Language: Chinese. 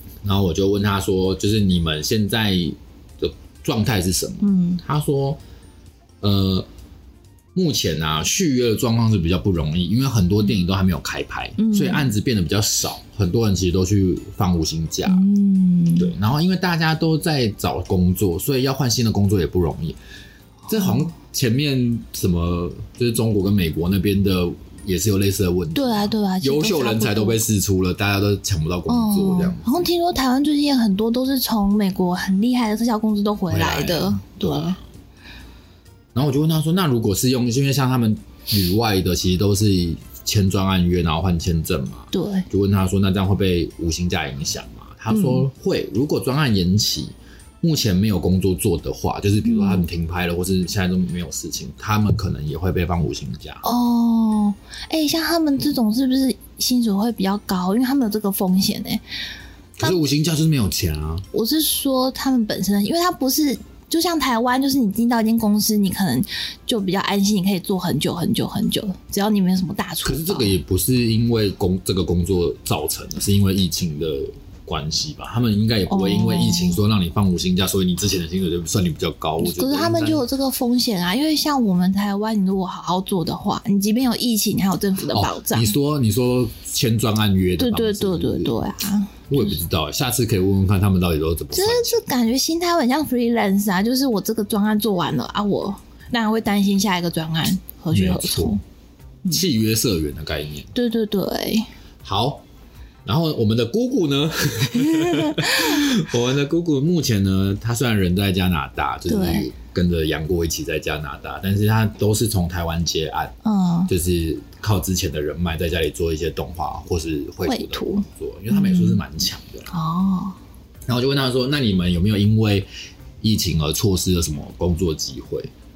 然后我就问他说，就是你们现在的状态是什么？嗯，他说，呃，目前啊续约的状况是比较不容易，因为很多电影都还没有开拍，嗯所以案子变得比较少，很多人其实都去放无薪假。嗯，啊对，然后因为大家都在找工作，所以要换新的工作也不容易。这好像前面什么就是中国跟美国那边的也是有类似的问题。对啊，对啊，其实优秀差不人才都多哦被试出了，大家都抢不到工作，这样子然后听说台湾最近很多都是从美国很厉害的特效公司都回来回来的了，嗯对，对然后我就问他说：“那如果是用，因为像他们旅外的，其实都是签专案约，然后换签证嘛。对，就问他说：那这样会被无薪假影响吗？他嗯说会。如果专案延期，目前没有工作做的话，就是比如说嗯他们停拍了，或是现在都没有事情，他们可能也会被放无薪假。哦，哎，像他们这种是不是薪水会比较高？因为他们有这个风险哎、可是无薪假就是没有钱啊，我是说他们本身的，因为他不是。就像台湾，就是你进到一间公司，你可能就比较安心，你可以做很久很久很久，只要你没有什么大出。可是这个也不是因为工这个工作造成的，是因为疫情的。关系吧，他们应该也不会因为哦疫情说让你放无薪假，所以你之前的薪水就算你比较高。我觉得可是他们应该就有这个风险啊，因为像我们台湾，你如果好好做的话，你即便有疫情，你还有政府的保哦、障。你说你说签专案约的对方对式对对，对啊！我也不知道，下次可以问问看他们到底都怎么就是算。这感觉心态很像 freelance 啊，就是我这个专案做完了啊，我当然会担心下一个专案何没去有何错从。，嗯契约社员的概念。对对对，好，然后我们的姑姑 呢？我们的姑姑目前呢，她虽然人在加拿大，就是对跟着杨过一起在加拿大，但是她都是从台湾接案，嗯，就是靠之前的人脉，在家里做一些动画或是绘绘图图的工作，因为她美术是蛮强的啦。哦，然后我就问他说：“那你们有没有因为疫情而错失了什么工作机会？”